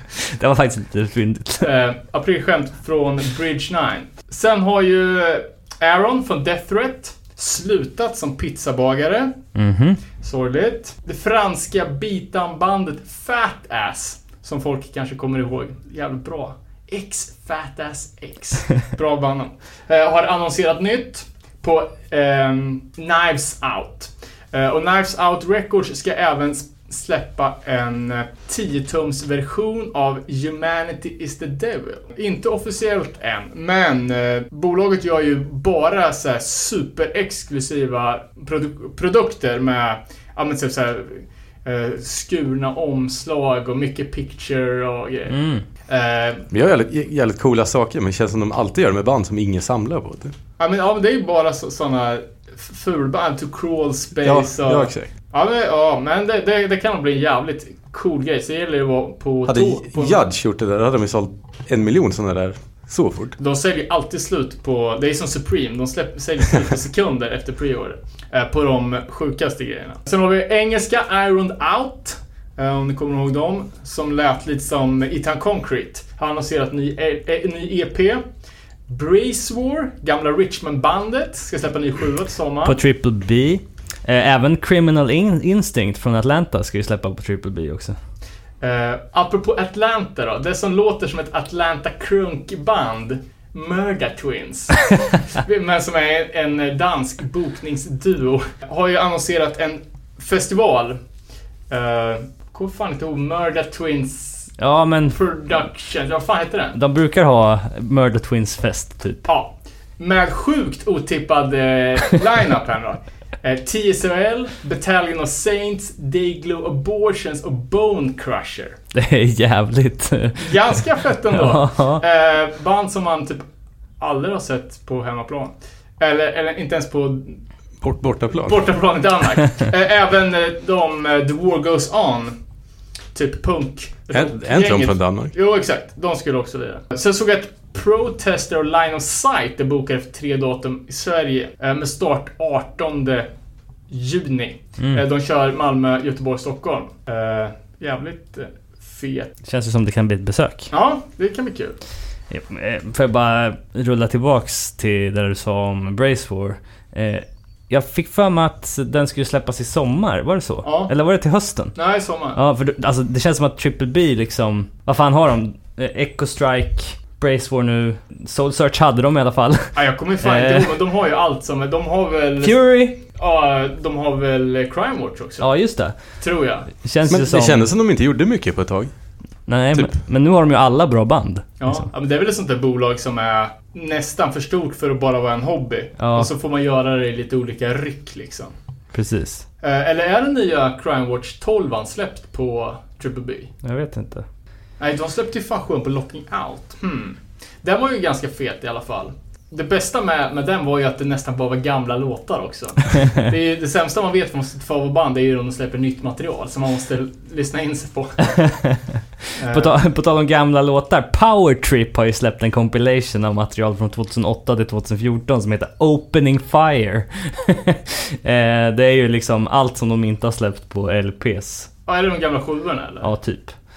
det var faktiskt lite fyndigt. eh, aprilskämt från Bridge 9. Sen har ju Aaron från Death Threat slutat som pizzabagare. Mhm. Sorgligt. Det franska beatdown-bandet Fat Ass, som folk kanske kommer ihåg. Jävligt bra. X Fat Ass X. Bra band. Eh, har annonserat nytt på eh, Knives Out. Eh, och Knives Out Records ska även släppa en eh, 10-tums version av Humanity is the Devil. Inte officiellt än, men eh, bolaget gör ju bara så superexklusiva produ- produkter med, ja men typ så här, eh, skurna omslag och mycket picture och grejer. Mm. Eh, Vi har jävligt, jävligt coola saker men det känns som de alltid gör med band som ingen samlar på. Det. Ja men, ja, men det är ju bara så, såna fulband, To Crawl Space Ja, och... ja, exakt. Ja men, ja, men det, det, det kan nog bli en jävligt cool grej. Så det gäller ju att vara på... Hade tå- på Judge gjort det där, då hade de ju sålt en miljon sådana där så fort. de säljer alltid slut på... Det är som Supreme. De släpp, säljer slut på sekunder efter pre-order. Eh, på de sjukaste grejerna. Sen har vi engelska Ironed Out. eh, Om ni kommer ihåg dem. Som lät lite som Itan Concrete. Har annonserat ny, e- e- ny EP. Brace War, gamla Richmond-bandet, ska släppa ny sjua till sommaren. På Triple B. Eh, Även Criminal In- Instinct från Atlanta ska ju släppa på Triple B också. Uh, apropå Atlanta då. Det som låter som ett Atlanta Crunk-band. Murga Twins. men som är en dansk bokningsduo. Har ju annonserat en festival. eh, kommer fan inte ihåg. Murder Twins Ja, men Production. Vad fan heter den? de brukar ha Murder Twins fest typ. Ja. Med sjukt otippad eh, line-up här då. Eh, TSOL, Battalion of Saints, Dayglow Abortions och Bone Crusher. Det är jävligt... Ganska fett ändå. Ja. Eh, band som man typ aldrig har sett på hemmaplan. Eller, eller inte ens på Bort, bortaplan. bortaplan i Danmark. eh, även eh, de The War Goes On. Typ punk. Är inte de från Danmark? Jo, exakt. De skulle också lira. Sen såg jag att Protester och Line of Sight är bokade för tre datum i Sverige. eh, Med start 18 juni. Mm. Eh, De kör Malmö, Göteborg, Stockholm. Eh, Jävligt fet. Känns det som det kan bli ett besök. Ja, det kan bli kul. Får jag bara rulla tillbaks till det du sa om Brace War. Jag fick för mig att den skulle släppas i sommar, var det så? Ja. Eller var det till hösten? Nej, sommar. Ja, för alltså, det känns som att Triple B liksom... Vad fan har de? Echo Strike, Brace War nu, Soul Search hade de i alla fall. Ja, jag kommer fan inte Eh. ihåg, men de har ju allt som... De har väl... Fury! Ja, de har väl Crime Watch också. Ja, just det. Tror jag. Det känns Men ju som... det kändes som de inte gjorde mycket på ett tag. Nej, typ. men, men nu har de ju alla bra band. Ja, liksom. ja, men det är väl ett sånt där bolag som är nästan för stort för att bara vara en hobby. Ja. Och så får man göra det i lite olika ryck liksom. Precis. Eh, eller är den nya Crime Watch 12 släppt på Triple B? Jag vet inte. Nej, de släppte ju fan på Locking Out. Hmm. Den var ju ganska fet i alla fall. Det bästa med, med den var ju att det nästan bara var gamla låtar också. Det, är, det sämsta man vet från sitt favoritband är ju om de släpper nytt material som man måste lyssna in sig på. På, ta, på tal om gamla låtar, Power Trip har ju släppt en compilation av material från 2008 till 2014 som heter Opening Fire. eh, det är ju liksom allt som de inte har släppt på LPs. Ja, är det de gamla sjuorna eller? Ja, typ.